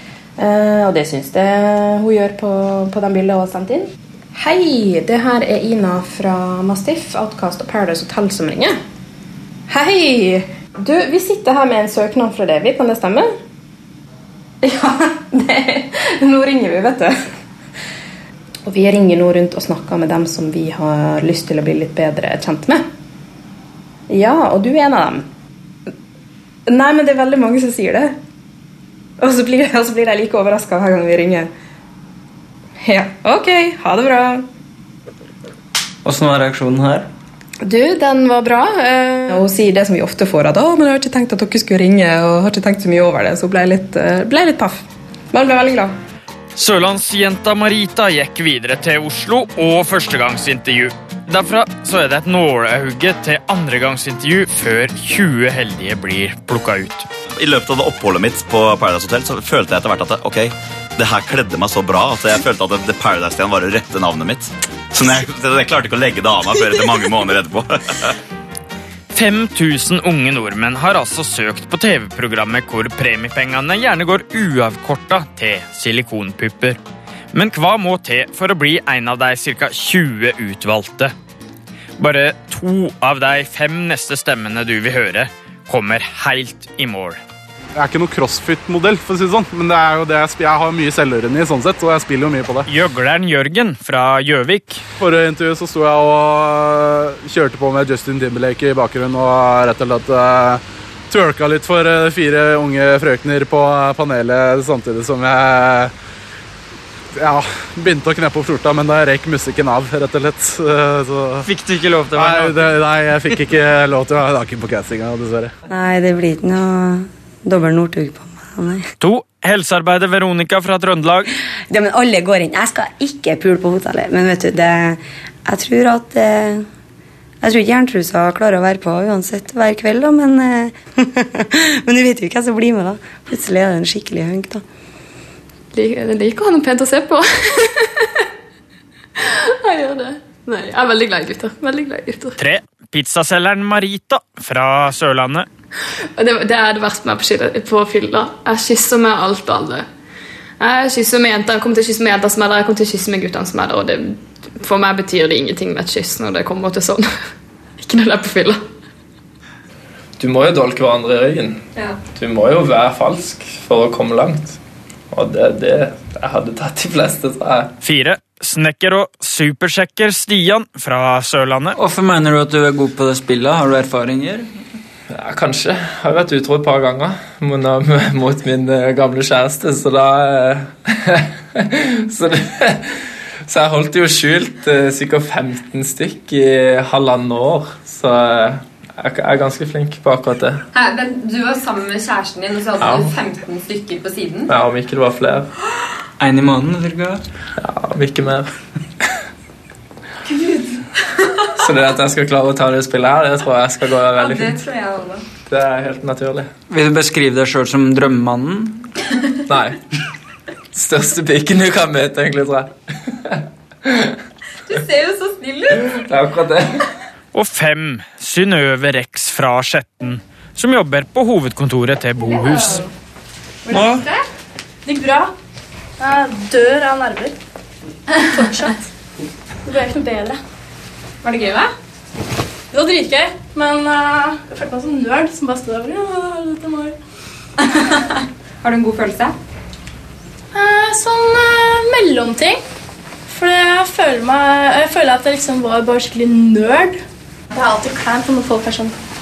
Uh, og det syns jeg hun gjør på, på de bildene hun har sendt inn. Hei, det her er Ina fra Mastiff, Outcast og Paradise Hotel som ringer. Hei! Du, vi sitter her med en søknad fra Levi, kan det stemme? Ja, det, nå ringer vi, vet du. Og vi ringer nå rundt og snakker med dem som vi har lyst til å bli litt bedre kjent med. Ja, og du er en av dem. Nei, men det er veldig mange som sier det. Og så blir, og så blir de like overraska hver gang vi ringer. Ja, ok, ha det bra. Åssen var reaksjonen her? Du, den var bra. Uh, hun sier det som vi ofte får, at å, men jeg har ikke tenkt at dere skulle ringe, og har ikke tenkt så mye over det, så hun ble litt, eh, ble litt paff. Men ble veldig glad. Sørlandsjenta Marita gikk videre til Oslo og førstegangsintervju. Derfra så er det et nålehugge til andregangsintervju før 20 heldige blir plukka ut. I løpet av det oppholdet mitt på Paradise Hotel så følte jeg etter hvert at ok, det her kledde meg så bra at jeg følte at The Paradise-stjernen var det rette navnet mitt. Så jeg, jeg klarte ikke å legge det av meg før etter mange måneder etterpå. 5000 unge nordmenn har altså søkt på TV-programmet hvor premiepengene gjerne går uavkorta til silikonpupper. Men hva må til for å bli en av de ca. 20 utvalgte? Bare to av de fem neste stemmene du vil høre, kommer helt i mål. Jeg er ikke noen crossfit-modell, for å si det sånn, men det er jo det jeg, jeg har mye selvørende i, sånn sett, og jeg spiller jo mye på det. Gjøgleren Jørgen fra Gjøvik. Forrige intervju så sto jeg og kjørte på med Justin Timberlake i bakgrunnen og rett og slett uh, twerka litt for eh, fire unge frøkner på panelet samtidig som jeg ja, begynte å kneppe opp skjorta, men da røyk musikken av, rett og slett. Eh, Så... Fikk du ikke lov til å være Nei, naken? det, nei, jeg fikk ikke lov til å være naken på castinga, dessverre. Nei, det blir ikke noe dobbel Northug på meg. Nei. To. Helsearbeider Veronica fra Trøndelag. Ja, men alle går inn. Jeg skal ikke pule på hotellet. Men vet du, det, jeg tror at eh, Jeg tror ikke jerntrusa klarer å være på uansett hver kveld, da, men eh, Men du vet jo hvem som blir med, da. Plutselig er det en skikkelig hunk, da. Jeg liker han noe pent å se på. jeg gjør det. Nei, jeg er veldig glad i gutter. Veldig glad i gutter. Tre. Pizzaselgeren Marita fra Sørlandet. Det, det er det verste med på, skille- på fylla. Jeg kysser med alt og alle. Jeg kysser med jenter, jeg kommer til å kysse med jenter som er der, jeg kommer til å kysse med guttene som er der. Og det, for meg betyr det ingenting med et kyss når det kommer til sånn. Ikke når det er på fylla. Du må jo dolke hverandre i ryggen. Ja. Du må jo være falsk for å komme langt. Og det er det jeg hadde tatt de fleste, tror jeg. Fire. Snekker og supersjekker Stian fra Sørlandet. Hvorfor mener du at du er god på det spillet? Har du erfaringer? Ja, kanskje. Jeg har vært utro et par ganger mot, min eh, gamle kjæreste, så da eh, så, det, så jeg holdt det jo skjult ca. sikkert 15 stykk i halvannet år. Så eh, jeg er ganske flink på akkurat det. Hæ, men du var sammen med kjæresten din, og så hadde Ja. du 15 stykker på siden? Ja, Om ikke det var flere. En i måneden, cirka? Ja, om ikke mer. Gud. Så det at jeg skal klare å ta det spillet her, det tror jeg skal gå Ja, veldig det fint. tror jeg også. Det er helt naturlig. Vil du beskrive deg sjøl som drømmemannen? Nei. Største piken du kan møte, egentlig, tror jeg. Du ser jo så snill ut. Det er akkurat det. Og fem. Synnøve Rex fra Skjetten, som jobber på hovedkontoret til Bohus. Hvordan gikk det? Det gikk bra. Jeg dør av nerver. Fortsatt. Det ble ikke noe bedre. Var det gøy, da? Det var dritgøy, men uh, jeg følte meg som en nerd som bare stod der. Ja, dette meg. Har du en god følelse? Uh, sånn uh, mellomting. For jeg føler, meg, jeg føler at jeg liksom var bare skikkelig nerd. Det er alltid kleint når folk er sånn